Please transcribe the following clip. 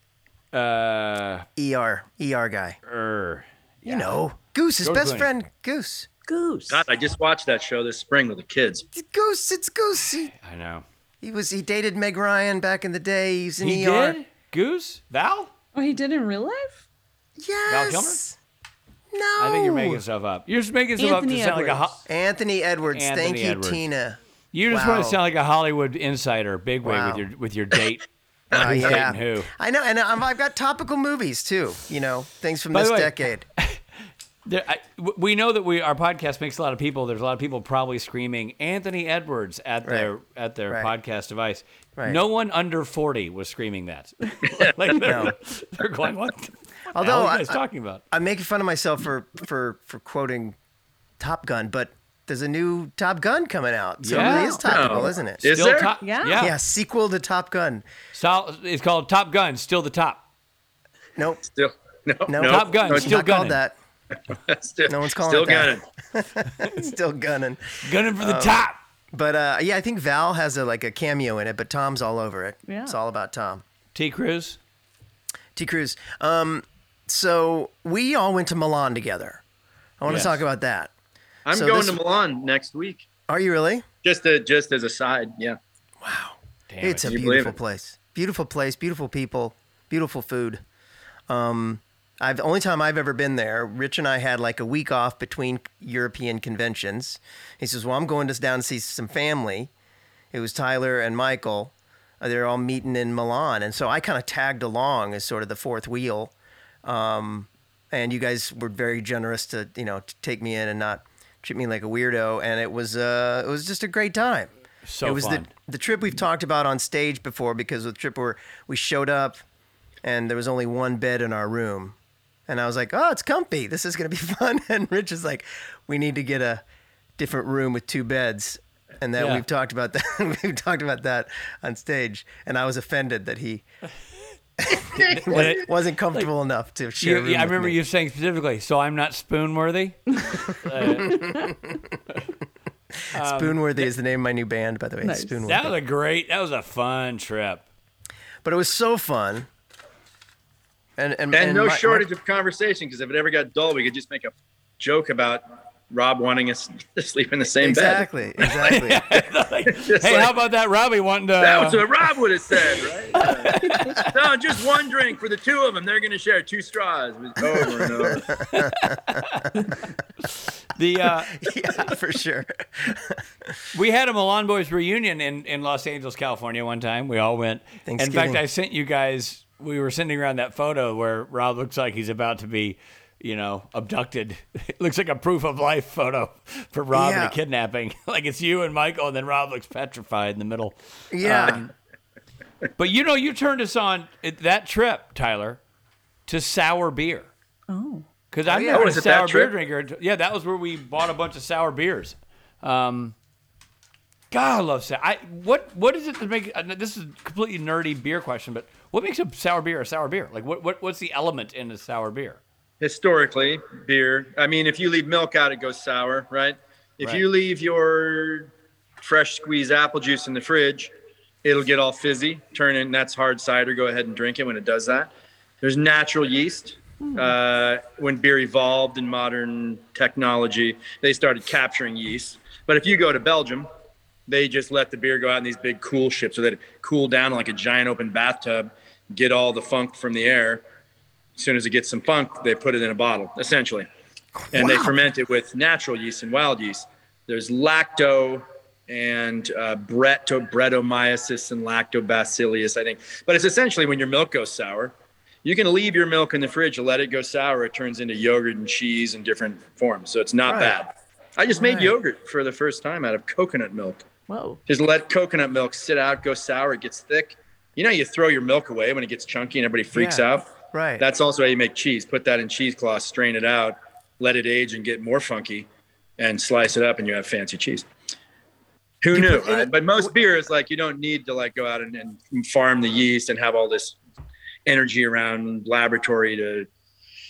Uh, ER. ER guy. er. You know, Goose, his George best Clooney. friend, Goose. Goose. God, I just watched that show this spring with the kids. It's Goose, it's Goose. He, I know. he was he dated Meg Ryan back in the day. He was in He ER. did? Goose? Val? Oh, he did in real life? Yes. No. I think you're making stuff up. You're just making Oh. stuff Anthony up to sound like a. Edwards. Ho- Anthony Edwards. Anthony thank you, Edwards. Tina. you just want Wow. to sound like a Hollywood insider, big way Wow. with your with your date. Oh, Who's yeah. dating who? I know, and I'm, I've got topical movies too. You know, things from By this the way- decade. There, I, w- we know that we our podcast makes a lot of people. There's a lot of people probably screaming Anthony Edwards at their Right. at their Right. podcast device. Right. No one under forty was screaming that. like they're, they're going, what? the- what the hell Although are I- you guys talking about? I'm making fun of myself for for for quoting Top Gun, but there's a new Top Gun coming out, so Yeah. it really is topical, No. isn't it? Is there? top, Yeah. yeah. yeah, sequel to Top Gun. So- it's called Top Gun. Still the top. Nope, Still, no, No. no. Top Gun. No, Still not called gunning. that. still, No one's calling still it that. gunning. Still gunning. Gunning Oh. for the top. But uh, yeah, I think Val has a like a cameo in it, but Tom's all over it. Yeah. It's all about Tom. T. Cruz. T. Cruz. Um, so we all went to Milan together. I want Yes. to talk about that. I'm So going this- to Milan next week. Are you really? Just to, just as a side, yeah. Damn It's it. a Can you believe beautiful it? place. Beautiful place, beautiful people, beautiful food. Um, I've the only time I've ever been there. Rich and I had like a week off between European conventions. He says, "Well, I'm going to down to see some family." It was Tyler and Michael. Uh, They're all meeting in Milan, and so I kind of tagged along as sort of the fourth wheel. Um, and you guys were very generous to you know to take me in and not treat me like a weirdo, and it was uh, it was just a great time so it was fun. the the trip we've talked about on stage before because the trip where we showed up and there was only one bed in our room and i was like oh it's comfy this is going to be fun and rich is like we need to get a different room with two beds and that Yeah. we've talked about that we've talked about that on stage. And I was offended that he But wasn't comfortable enough to share. a You, room Uh, yeah, I with remember me. you saying specifically, so I'm not spoon worthy. um, Spoonworthy is the name of my new band, by the way. Nice. Spoonworthy. That was a great, that was a fun trip. but it was so fun. And and, And, no my- my- shortage of conversation because if it ever got dull, we could just make a joke about Rob wanting us to sleep in the same exactly, exactly. bed. Just Hey, like, how about that Robbie wanting to. that was what Rob would have said, right? Yeah. no, just one drink for the two of them. They're going to share two straws. It was over and over. the uh, yeah, for sure. Um, We had a Milan Boys reunion in, in Los Angeles, California one time. We all went. In fact, Thanksgiving. I sent you guys, we were sending around that photo where Rob looks like he's about to be, you know, abducted. It looks like a proof of life photo for Rob and Yeah. a kidnapping. like it's you and Michael, and then Rob looks petrified in the middle. Yeah. But you know, you turned us on at that trip, Tyler, to sour beer. Oh. Because I'm yeah. never Oh, a was it that sour beer trip? drinker. Yeah, that was where we bought a bunch of sour beers. Um, God, I love sour. I, what what is it that make? uh, This is a completely nerdy beer question, but what makes a sour beer a sour beer? Like what, what what's the element in a sour beer? Historically, beer. I mean, if you leave milk out, it goes sour, right? If Right. you leave your fresh squeezed apple juice in the fridge, it'll get all fizzy, turn in. That's hard cider. Go ahead and drink it when it does that. There's natural yeast. Uh, when beer evolved in modern technology, they started capturing yeast. But if you go to Belgium, they just let the beer go out in these big cool ships so that it cool down like a giant open bathtub, get all the funk from the air. As soon as it gets some funk, they put it in a bottle, essentially. And they ferment it with natural yeast and wild yeast. There's lacto and uh, bretto, bretomyces and lactobacillus, I think. But it's essentially when your milk goes sour, you can leave your milk in the fridge, let it go sour, it turns into yogurt and cheese in different forms. So it's not Right. bad. I just made Right. yogurt for the first time out of coconut milk. Whoa. Just let coconut milk sit out, go sour, it gets thick. You know, you throw your milk away when it gets chunky and everybody freaks Yeah, out. right. That's also how you make cheese. Put that in cheesecloth, strain it out, let it age and get more funky, and slice it up, and you have fancy cheese. Who knew? put in right? it- But most beer is like you don't need to like go out and, and farm the yeast and have all this energy around laboratory to